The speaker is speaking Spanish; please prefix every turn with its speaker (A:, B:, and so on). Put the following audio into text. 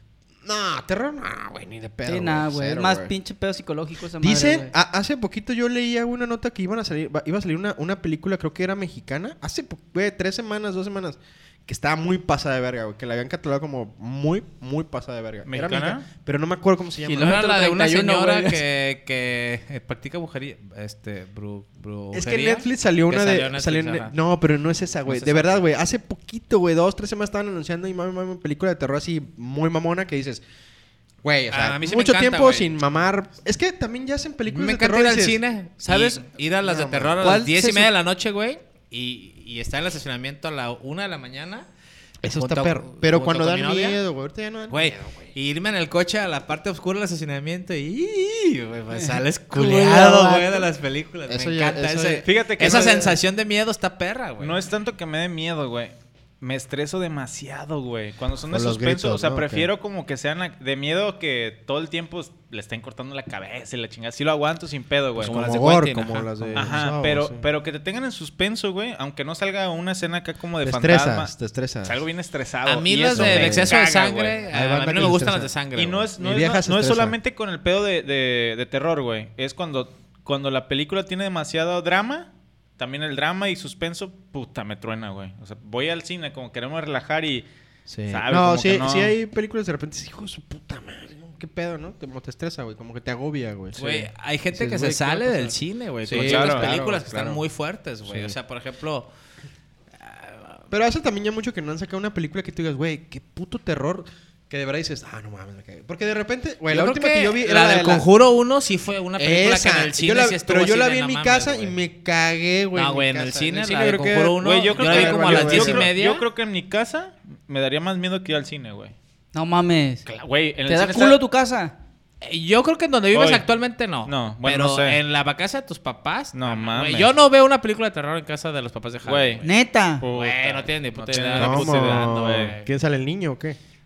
A: No, terror no, güey, ni de pedo.
B: Sí, nada, güey. Es
A: cero,
B: más
A: güey.
B: pinche pedo psicológico esa madre,
A: Dicen, "Ah,
B: güey.
A: a- hace poquito yo leía una nota que iban a salir, va- iba a salir una, una película, creo que era mexicana, hace po- güey, tres semanas, dos semanas, que estaba muy pasada de verga, güey, que la habían catalogado como muy, muy pasada de verga. Era
C: ¿Mexicana?
A: pero no me acuerdo cómo se llama.
B: Y
D: No era la de una
B: 31,
D: señora
B: güey.
D: que, que eh, practica brujería. Este, bru, brujería.
A: Es que en Netflix salió
D: que
A: una de.
D: salió en Netflix,
A: salió en-
D: ajá.
A: no, pero no es esa, güey.
D: No es
A: de
D: esa.
A: verdad, güey. Hace poquito, güey, dos, tres semanas estaban anunciando y mami, mami, película de terror así muy mamona que dices. Güey, o sea,
D: Ah, a mí sí me
A: mucho
D: encanta,
A: tiempo
D: güey.
A: sin mamar. Es que también ya hacen películas
D: Me
A: de
D: encanta
A: terror.
D: ir al
A: dices,
D: cine. ¿Sabes? ir a las
A: No,
D: de terror a
B: ¿Cuál
D: las 10
B: se
D: y media
B: su-
D: de la noche, güey. Y, y está en el estacionamiento a la 1 de la mañana.
A: Eso
D: junto-
A: está perro. Pero
D: junto
A: cuando
D: con
A: dan
D: mi novia.
A: miedo, güey. Ahorita ya no dan
D: Güey,
A: miedo, güey.
D: y irme en el coche a la parte oscura del estacionamiento y güey, pues, sales
B: Culeado,
D: culeado, güey,
B: vato.
D: de las películas.
A: Eso
D: me
A: ya-
D: encanta
A: eso
D: ese-
A: ya-
C: Fíjate que
D: esa
C: no-
D: sensación de miedo está perra, güey.
C: No es tanto que me dé miedo, güey. Me estreso demasiado, güey. Cuando son de
A: Por los
C: suspenso,
A: gritos,
C: o sea,
A: ¿no?
C: prefiero como que sean ac- de miedo que todo el tiempo le estén cortando la cabeza y la chingada. Sí lo aguanto sin pedo, güey.
D: Pues
A: Como
D: como
A: las
D: las
A: de
D: de
A: gore,
D: Quentin,
A: como
D: ajá.
A: las de.
C: Ajá,
A: Saw,
C: pero,
A: sí.
C: pero que te tengan en suspenso, güey. Aunque no salga una escena acá como de
A: Te estresas,
C: fantasma.
A: te estresas.
C: Salgo bien estresado.
D: A mí
C: y
D: las
C: eso
D: de
C: me
D: exceso de
C: caga,
D: sangre,
C: güey.
D: a-
A: Hay
D: a,
A: banda
D: mí
A: que
D: no
A: le
D: me gustan
A: estresa.
D: las de sangre.
C: Y no
D: güey.
C: es,
A: Mi
C: no, es-
A: vieja
C: no-
A: se
C: no es
A: estresa.
C: solamente con el pedo de, de- de terror, güey. Es cuando, cuando la película tiene demasiado drama. También el drama y suspenso, puta, me truena, güey. O sea, voy al cine como queremos relajar y...
A: Sí.
C: ¿Sabes?
A: No,
C: Como
A: sí,
C: que no.
A: sí hay películas de repente, hijo de su puta madre, ¿no? qué pedo, ¿no? Te, como te estresa, güey, como que te agobia, güey.
D: Güey,
A: Sí.
D: hay gente
A: Dices,
D: que se
A: güey, ¿qué va a
D: sale
A: pasar?
D: del cine, güey.
A: Sí,
D: con ciertas
C: claro,
D: películas que
A: claro.
D: están muy fuertes, güey.
A: Sí.
D: O sea, por ejemplo,
A: Pero hace también ya mucho que no han sacado una película que tú digas, güey, qué puto terror, que de verdad dices, ah, no mames, me cagué. Porque de repente, güey, la
D: creo
A: última que, yo vi era
D: la
A: de
D: del Conjuro 1 sí fue una película que
A: Esa.
D: en el
A: Yo
D: cine
A: la-
D: sí estuvo
A: pero yo
D: así
A: la
D: de
A: vi en
D: no
A: mi
D: mames,
A: casa y
D: güey.
A: me cagué, güey.
D: No,
A: mi
D: güey, en el
A: casa.
D: cine,
A: cine
D: la de
A: creo que-
D: Conjuro uno,
C: Güey, yo
D: yo
C: creo
D: la
C: que
D: vi como a las
C: yo
D: 10 y
C: creo-
D: media.
C: Yo creo que en mi casa me daría más miedo que ir al cine, güey.
B: No mames.
C: Cla- Güey, en el
B: ¿Te da
C: cine
B: culo
C: está-
B: tu casa?
D: Eh, Yo creo que en donde vives
C: Hoy.
D: actualmente no.
C: No, bueno,
D: Pero
C: no sé.
D: en la vacancia de tus papás. ah,
C: No
D: güey,
C: mames.
D: Yo no veo una película de terror en casa de los papás de Javi.
C: Güey.
D: güey.
B: Neta.
C: Puta.
D: Güey, no tienen ni puta
C: tienen
D: idea.
C: ni
D: Estamos
A: ¿Cómo?
C: puta idea, güey.
A: ¿Quién sale el niño o qué?